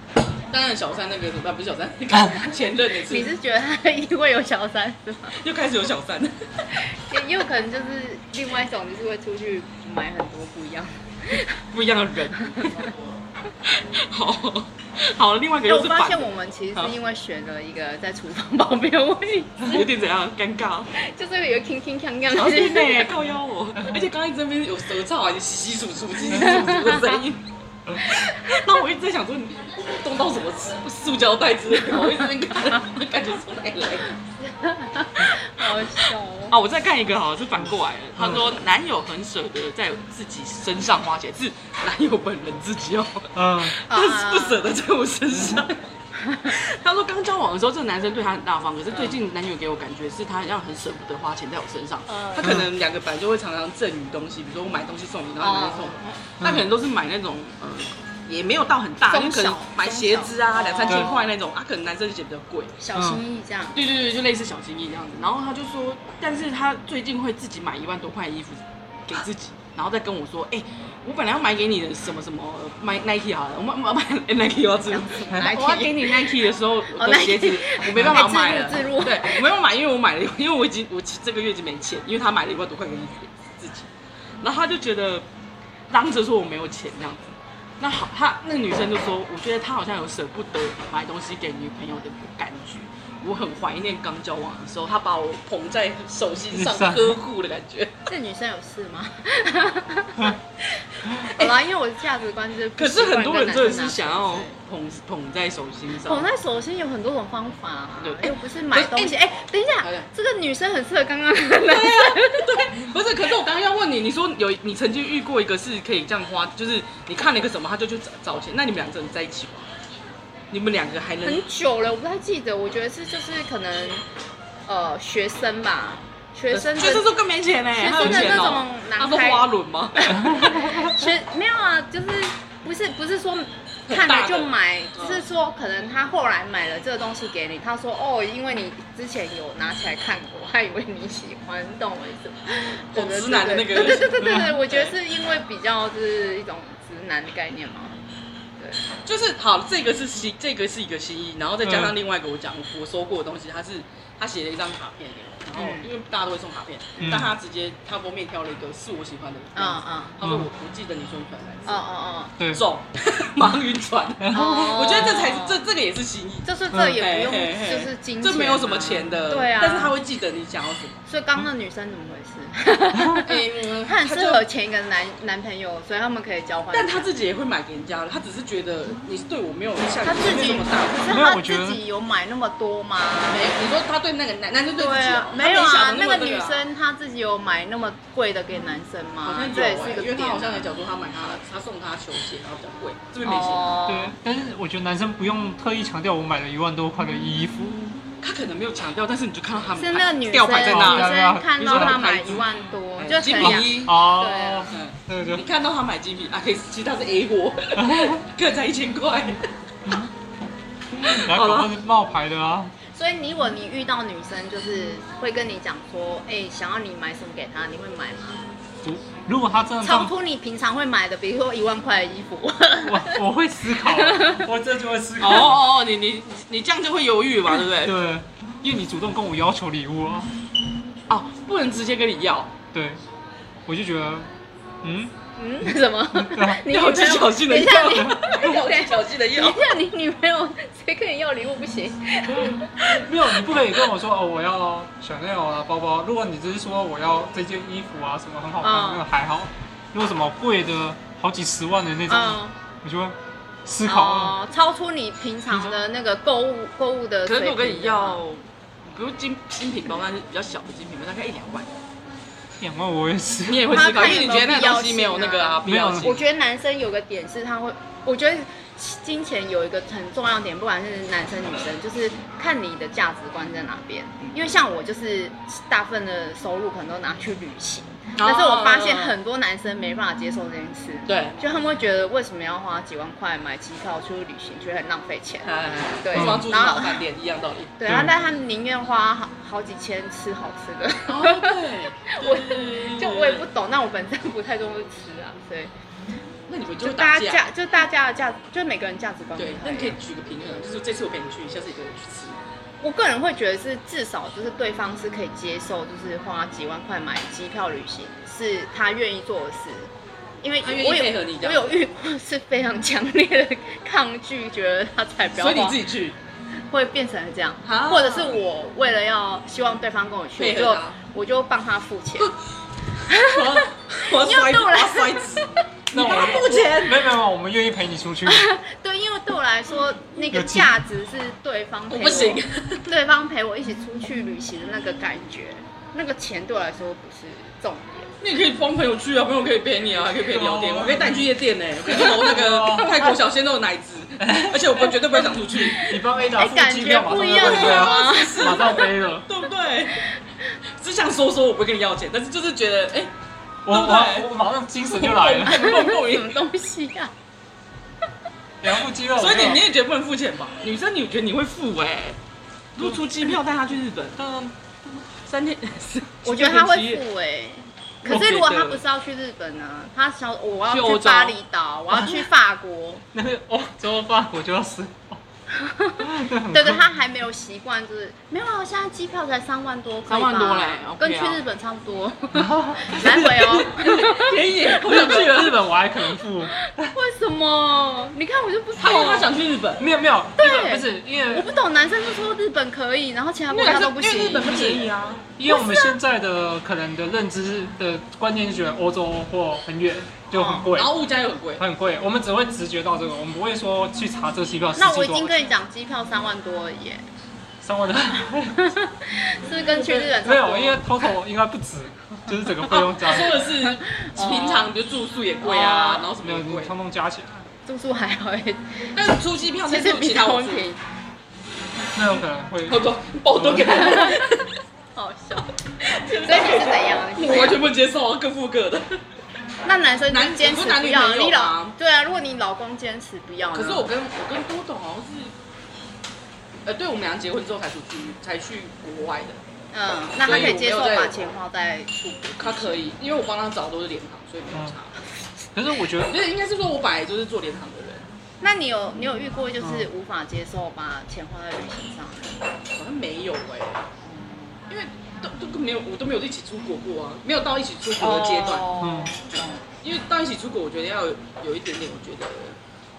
当然小三那个什么，啊不是小三，那个前任也你是，是觉得他一定会有小三 是吗？又开始有小三，也也有可能就是另外一种，就是会出去买很多不一 样的。 不一样的 人。好，好，另外一个哎，又我是发反现的，我们其实好是因为选了一个在厨房旁边的位置，有点怎样尴尬， 就是有 king king 锵然后锵哦真的耶的。靠腰我，而且刚刚一直在那边有舌燥啊，洗洗数数、洗洗数数的声音。 嗯那我一直在想说，你动到什么塑胶袋之类的，我一直在看， 感觉从哪里来的？ 好笑哦。啊，我再看一个，好像是反过来的。他说，嗯男友很舍得在自己身上花钱，是男友本人自己哦，啊嗯，他是不舍得在我身上。嗯 他说，刚交往的时候，这个男生对他很大方，可是最近男友给我感觉是他要很舍不得花钱在我身上嗯。他可能两个本来就会常常赠予东西，比如说我买东西送你，然后你买哦送我，嗯他可能都是买那种呃。也没有到很嗯大，中因为可能小买鞋子中小嗯啊，两三千对块那种，啊，可能男生就觉得比较贵。小心翼翼这样。对对对，就类似小心翼翼这样子。然后他就说，但是他最近会自己买一万多块衣服给自己，然后再跟我说，哎、我本来要买给你的什么什么，呃买 Nike 好了，我买买买哎 Nike 我要自己买哦 Nike 哦我要给你 Nike 的时候，我的 Nike 哎鞋子我没办法买了，自入自入对，我没有买，因为我买了，因为我已经我这个月已经没钱，因为他买了一万多块给衣服给自己，然后他就觉得嚷着说我没有钱这样子。那好，他那个女生就说，我觉得他好像有舍不得买东西给女朋友的感觉，我很怀念刚交往的时候，他把我捧在手心上上呵护的感觉。这女生有事吗？好啦，因为我的价值观就是不 可习是惯跟很多男生拿手机，哦人真的是想要捧捧在手心上捧，在手心有很多种方法、啊，对又不是买东西。哎、等一下好的，啊这个女生很适合刚刚的男生。对，不是。可是我刚刚要问你，你说有你曾经遇过一个是可以这样花，就是你看了一个什么，他就去找找钱，那你们两个人在一起吗？你们两个还能很久了，我不太记得，我觉得是就是可能呃学生吧，学生的所以这时候更没钱呢、学他有生的钱那哦、种他男是孩花轮吗？ 学没有啊，就是不是不是说看了就买，很大的就是说可能他后来买了这个东西给你，他说哦，因为你之前有拿起来看过，还以为你喜欢，你懂我意思吗？哦对对直男的那个嗯对对对对对，我觉得是因为比较就是一种直男的概念嘛。对，就是好，这个是新，这个是一个新意，然后再加上另外一个我讲我说过的东西，他是他写了一张卡片给我，然后嗯因为大家都会送卡片，嗯但他直接他封面挑了一个是我喜欢的嗯样子，嗯他说我不记得你说你喜欢哦哦哪一对次，，中 马云传，哦，我觉得这才是这这个也是新意，就是这也不用嗯嘿嘿嘿就是金钱啊，这没有什么钱的，对啊，但是他会记得你想要 什么，所以刚刚那女生怎么回事？ 嗯她很适合前一个男男朋友，所以他们可以交换。但他自己也会买给人家的，他只是觉得你对我没有像她你自己，没有那么大方。可没是有她我觉得自己有买那么多吗？没，哎你说他对那个男男生对自对己啊哦，没有他啊，没想那么个对女生她自己有买那么贵的给男生好吗像？有这也是欸一个因为点他好像也啊。讲说他买他他送他球鞋，然后比较贵，这边没写。对哦，，但是我觉得男生不用特意强调我买了一万多块的衣服，他可能没有强调，但是你就看到他们是那个女吊生，哦牌在女对那，啊生看到她买一万多，就精乘品以衣。哦，嗯，那个你就看到他买精品啊，可以，其实他是 A 货，个才一千块。然好了后搞不好是冒牌的啊，所以如果你遇到女生，就是会跟你讲说，哎、想要你买什么给她，你会买吗？如如果他真的这超样，出你平常会买的，比如说一万块的衣服。我我会思考，啊我这就会思哦考，哦哦，你你你这样就会犹豫嘛，对不对？对，因为你主动跟我要求礼物啊，哦，不能直接跟你要，对，我就觉得，嗯， 嗯，什么？ 你女啊要朋技巧友？性的等一下要，你， 要技巧性的等要一。下你女朋友谁跟你要礼物不行？没有，你不可以跟我说哦，我要小 a 啊包包。如果你只是说我要这件衣服啊，什么很好看，嗯那个还好。如果什么贵的好几十万的那种，嗯，我就会思考。哦，超出你平常的那个购物购物的可水平的话。是如果跟你要，不用精精品包，但是比较小的精品包，大概一两万。两万哎我也是，你也会思考，因为你觉得那个东西没有那个啊，必要性。我觉得男生有个点是他会，我觉得金钱有一个很重要点，不管是男生女生，就是看你的价值观在哪边。嗯因为像我就是大部分的收入可能都拿去旅行，但是我发现很多男生没办法接受这件事，哦对，就他们会觉得为什么要花几万块买机票出去旅行，觉得很浪费钱。嗯对，对，帮住然老后饭店一样道 理。对，然后但他们宁愿花好好几千吃好吃的。哦对就哦 我也不，懂，那我本身不太重视吃啊，所以那你们就就会大打家架。价，就大家的价，就每个人价值观不对，太那你可一以样。取个平衡，就是这次我陪你去，下次你跟我去吃。我个人会觉得是至少就是对方是可以接受，就是花几万块买机票旅行是他愿意做的事，因为他愿意我配合你这有我样有遇过是非常强烈的抗拒，觉得他才不要所花，以你自己去，会变成这样啊，或者是我为了要希望对方跟我去，我配合就他我就帮他付 钱， 我要我要 摔，我要摔纸，那我他付钱。没有没有，我们愿意陪你 出去。对，因为对我来说，那个有劲价值是对方陪我不行对方陪我一起出去旅行的那个感觉，那个钱对我来说不是重点。你也可以帮朋友去啊，朋友可以陪你啊，还可以陪你聊天，我可以带你去夜店呢，我可以去投那个泰国小鲜肉的奶 子，而且我绝对不会想出去。你帮 A 哎打付感机觉票，马上不一就样对啊啊， 马上飞了。对不对？只想说说，我不会跟你要钱，但是就是觉得，哎、我我我马上精神就来了，不能够什么东西啊呀、两副肌肉。所以你你也觉得不能付钱吧？哦女生你觉得你会付哎、如果出机票带她去日本，当然三天， 我觉得他会七天付哎、我可是如果觉得他不是要去日本呢？他想我去要欧去洲巴厘岛，我要去法 国。那个哦，怎么办？我就要死。 对对，他还没有习惯，就是没有啊。现在机票才三万多，可以吧三万多嘞，OK 啊跟去日本差不 多，来回哦。 便宜， 我日想去了。本日本我还可能付。为什么？你看我就不懂。他因为他想去日本，没有没有，对日本不是因我为不懂，男生就说日本可以，然后其他国家都不因为日行。本不便宜啊。因为我们现在的可能的认知的观念是觉得欧洲或很远就很贵哦然，后物价又很贵，很贵，我们只会直觉到这个，我们不会说去查这机票实那我际已经多少跟你讲，机票三万多而已耶，三万的， 是不是跟去日本差不多没有，因为 total 应该不止，就是整个费用加他起哦说来，的是平常就住宿也贵哦啊，然后什么没有，也你贵，通通加起来，住宿还好耶，但是出机票其那实是比其他公我付，平，那有可能会好多包多给我。好笑。所以你是怎样？你是我怎完样全不能接受啊，各付各的。那男生男就坚持不是男不女要，朋友你老吗对啊，如果你老公坚持不要呢， 可是我跟我跟多董好像是，呃，对我们俩结婚之后才出去才去国外的，嗯，那他可以接受把钱花在出国。他可以，因为我帮他找的都是联行，所以没有差。可是我觉得不是，应该是说我本来就是做联行的人，那你有你有遇过就是无法接受把钱花在旅行上的？好像没有哎、因为都都都没有，我都没有一起出国过啊，没有到一起出国的阶段。嗯哦懂因为到一起出国，我觉得要有有一点点，我觉得，